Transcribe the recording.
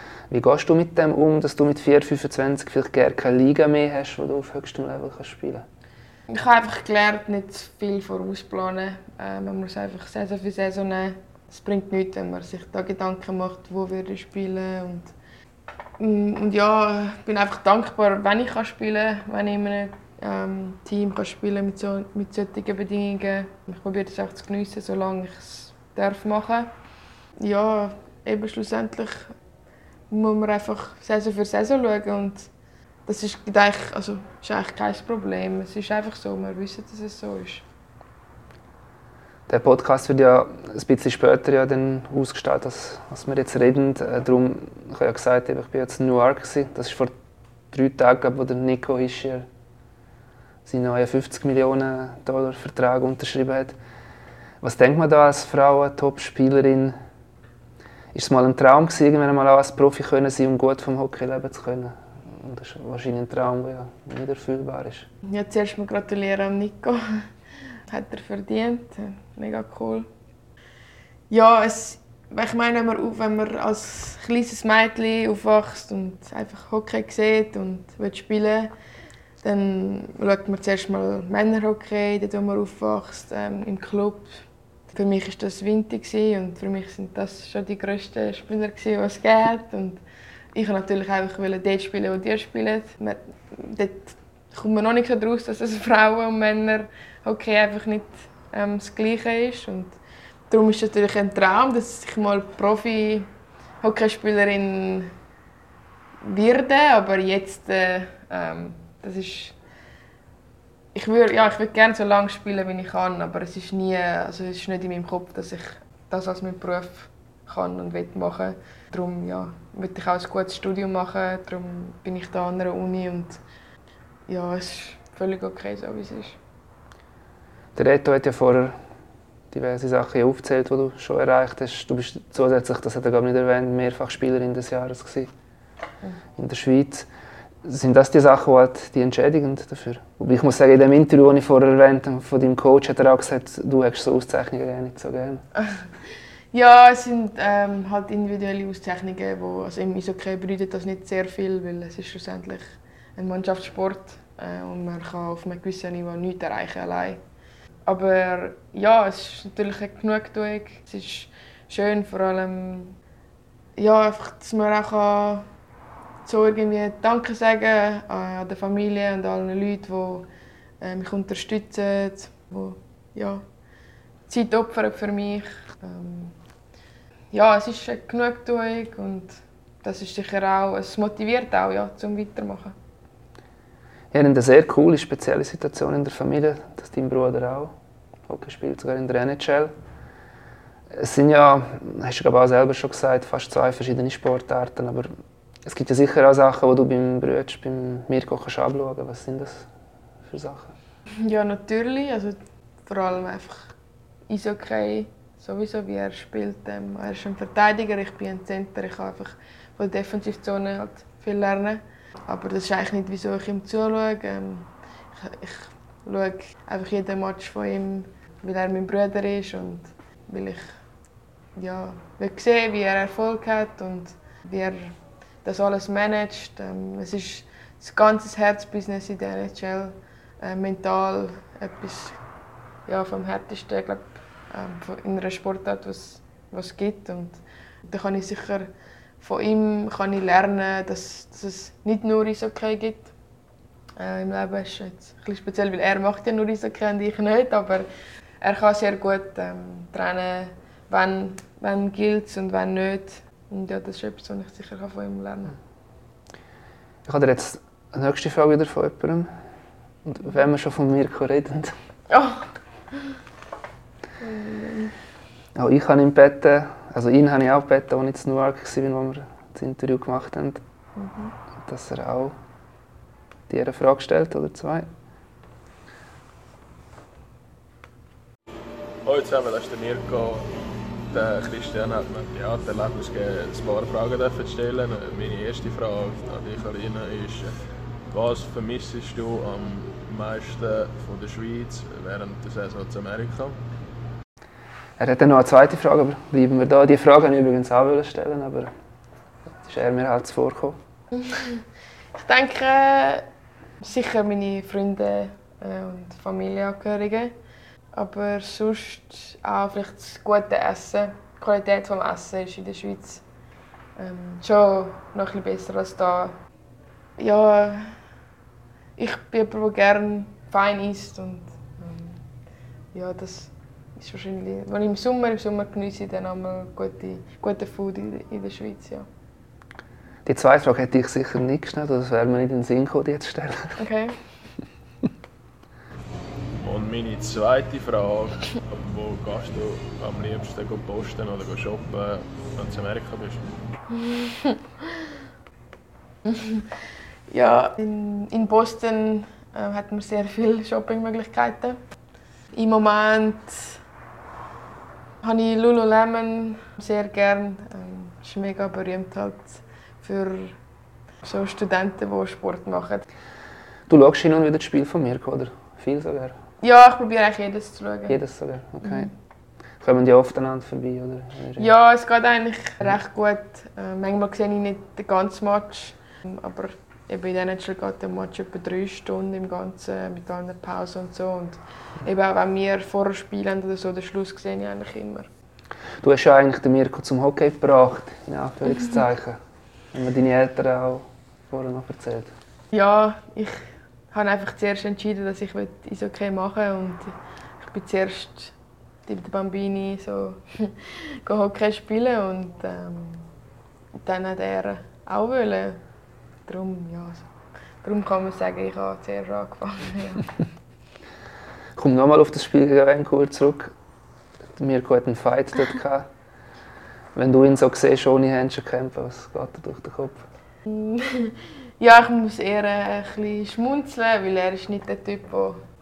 Wie gehst du mit dem um, dass du mit 4, 25 vielleicht gerne keine Liga mehr hast, wo du auf höchstem Level kannst spielen Ich habe einfach gelernt, nicht viel vorausplanen. Äh, man muss einfach Saison für Saison nehmen. Es bringt nichts, wenn man sich da Gedanken macht, wo wir spielen und, und ja, ich bin einfach dankbar, wenn ich spielen kann, wenn ich in einem ähm, Team kann spielen mit, so, mit solchen Bedingungen. Ich probiere es auch zu geniessen, solange ich es darf machen Ja, eben schlussendlich muss man einfach Saison für Saison schauen und das ist eigentlich, also, ist eigentlich kein Problem. Es ist einfach so, wir wissen, dass es so ist. Der Podcast wird ja ein bisschen später ja dann ausgestrahlt, als, als wir jetzt reden. Äh, darum, ich habe ja gesagt, ich bin jetzt in New York. Das ist vor drei Tagen, wo der Nico Hischier seinen neuen 50 Millionen Dollar Vertrag unterschrieben hat. Was denkt man da als Frau, Top-Spielerin? Ist es mal ein Traum gewesen, irgendwann mal als Profi können sein, um gut vom Hockey leben zu können? Und das ist wahrscheinlich ein Traum, der ja nicht erfüllbar ist. Ja, zuerst mal gratulieren an Nico. Hat er verdient. Mega cool. Ja, es, ich meine, wenn man, wenn man als kleines Mädchen aufwächst und einfach Hockey sieht und will spielen dann schaut man zuerst mal Männerhockey, dort wo man aufwächst, ähm, im Club. Für mich war das Winter und für mich sind das schon die grössten Spieler, die es gibt. Und ich wollte natürlich einfach dort spielen, wo die spielen. Man, dort kommt man noch nicht so daraus, dass es Frauen und Männer Hockey einfach nicht ähm, das Gleiche ist. Und darum ist es natürlich ein Traum, dass ich mal Profi-Hockeyspielerin werde. Aber jetzt, äh, ähm, das ist ich würde ja, würd gerne so lange spielen, wie ich kann, aber es ist nie, also es ist nicht in meinem Kopf, dass ich das als meinen Beruf kann und will machen. Darum ja, will ich auch ein gutes Studium machen, darum bin ich da an einer Uni und ja, es ist völlig okay, so wie es ist. Der Reto hat ja vorher diverse Sachen aufgezählt, die du schon erreicht hast. Du bist zusätzlich, das hat er glaube ich nicht erwähnt, mehrfach Spielerin des Jahres gewesen, in der Schweiz. Sind das die Sachen, die, halt die entschädigend dafür? ich muss sagen, in dem Interview, das ich vorher erwähnt habe, von deinem Coach, hat er auch gesagt, du hättest so Auszeichnungen nicht so gerne. Ja, es sind ähm, halt individuelle Auszeichnungen, wo, also im Eishockey bedeutet das nicht sehr viel, weil es ist schlussendlich ein Mannschaftssport äh, und man kann auf einem gewissen Niveau nichts erreichen allein. Aber ja, es ist natürlich eine Genugtuung. Es ist schön, vor allem, ja, einfach, dass man auch kann so irgendwie Danke sagen äh, an der Familie und allen Leuten, die äh, mich unterstützen, die ja, Zeit opfern für mich. Ähm, ja, es ist eine Genugtuung und das ist sicher auch, es motiviert auch, ja, zum Weitermachen. Ja, eine sehr coole, spezielle Situation in der Familie, dass dein Bruder auch Hockey spielt, sogar in der NHL. Es sind ja, hast du glaube auch selber schon gesagt, fast zwei verschiedene Sportarten, aber es gibt ja sicher auch Sachen, die du beim Brütsch, beim Mirko kannst anschauen kannst. Was sind das für Sachen? Ja, natürlich. Also, vor allem einfach Eishockey, sowieso wie er spielt. Ähm, er ist ein Verteidiger, ich bin ein Center. Ich kann einfach von der Defensivzone halt viel lernen. Aber das ist eigentlich nicht, wieso ich ihm zuschaue. Ähm, ich, ich schaue einfach jeden Match von ihm, weil er mein Bruder ist und weil ich ja, will sehen, wie er Erfolg hat und wie er das alles managt. Ähm, es ist ein ganzes Herzbusiness in der NHL. Äh, mental etwas ja, vom härtesten glaub, ähm, in einer Sportart, was es gibt. Und da kann ich sicher von ihm kann ich lernen, dass, dass es nicht nur Eishockey gibt. Äh, Im Leben ist es jetzt ein speziell, weil er macht ja nur Eishockey und ich nicht, aber er kann sehr gut ähm, trennen, wann, wann gilt und wann nicht. Und ja, das ist etwas, was ich sicher von ihm lernen kann. Ich habe jetzt eine nächste Frage wieder von jemandem. Und wenn wir schon von Mirko reden. Oh. Auch ich habe ihn gebeten, also ihn habe ich auch gebeten, als ich in New York war, als wir das Interview gemacht haben, mhm. dass er auch dir eine Frage stellt oder zwei. Hallo zusammen, das ist der Mirko der Christian hat mir ja, die Erlaubnis gegeben, ein paar Fragen zu stellen. Meine erste Frage an dich, Alina, ist, was vermisst du am meisten von der Schweiz während der Saison zu Amerika? Er dann noch eine zweite Frage, aber bleiben wir da. Die Frage wollte ich übrigens auch stellen, aber ist er mir halt zuvorgekommen. ich denke, sicher meine Freunde, äh, und Familienangehörigen. Aber sonst auch vielleicht das gute Essen. Die Qualität des Essen ist in der Schweiz ähm, schon noch ein besser als da. Ja, ich bin jemand, der gerne fein isst und ähm, ja, das ist wahrscheinlich, wenn ich im Sommer, im Sommer genieße ich dann einmal gute, gute Food in, in der Schweiz, ja. Die zweite Frage hätte ich sicher nicht gestellt, das wäre mir nicht in den Sinn gekommen, die zu stellen. Okay. Und meine zweite Frage, wo gehst du am liebsten go posten oder go shoppen, wenn du in Amerika bist? Ja, in, in Boston äh, hat man sehr viele Shoppingmöglichkeiten. Im Moment habe ich Lululemon sehr gern. Ähm, ist mega berühmt halt für so Studenten, die Sport machen. Du schaust hin und wieder das Spiel von Mirko, oder? Viel sogar? Ja, ich probiere eigentlich jedes zu schauen. Jedes sogar, okay. Kommen die oft aneinander vorbei, oder? Ja, es geht eigentlich recht gut. Äh, manchmal sehe ich nicht den ganzen Match, aber eben in geht der Match etwa drei Stunden im Ganzen mit allen Pausen und so. Und eben auch wenn wir vorher spielen oder so, den Schluss sehe ich eigentlich immer. Du hast ja eigentlich den Mirko zum Hockey gebracht, in Anführungszeichen. Haben mir deine Eltern auch vorher noch erzählt. Ja, ich habe einfach zuerst entschieden, dass ich Eishockey machen will. Und ich bin zuerst mit der Bambini so Hockey spielen und ähm, dann hat er auch wollen. Darum, ja, also, darum kann man sagen, ich habe zuerst angefangen. Ja. Ich komme nochmal auf das Spiel gegen Vancouver zurück. Mirko hat einen Fight dort gehabt. Wenn du ihn so siehst, ohne Händchen kämpfen, was geht dir durch den Kopf? ja, ich muss eher ein bisschen schmunzeln, weil er ist nicht der Typ, der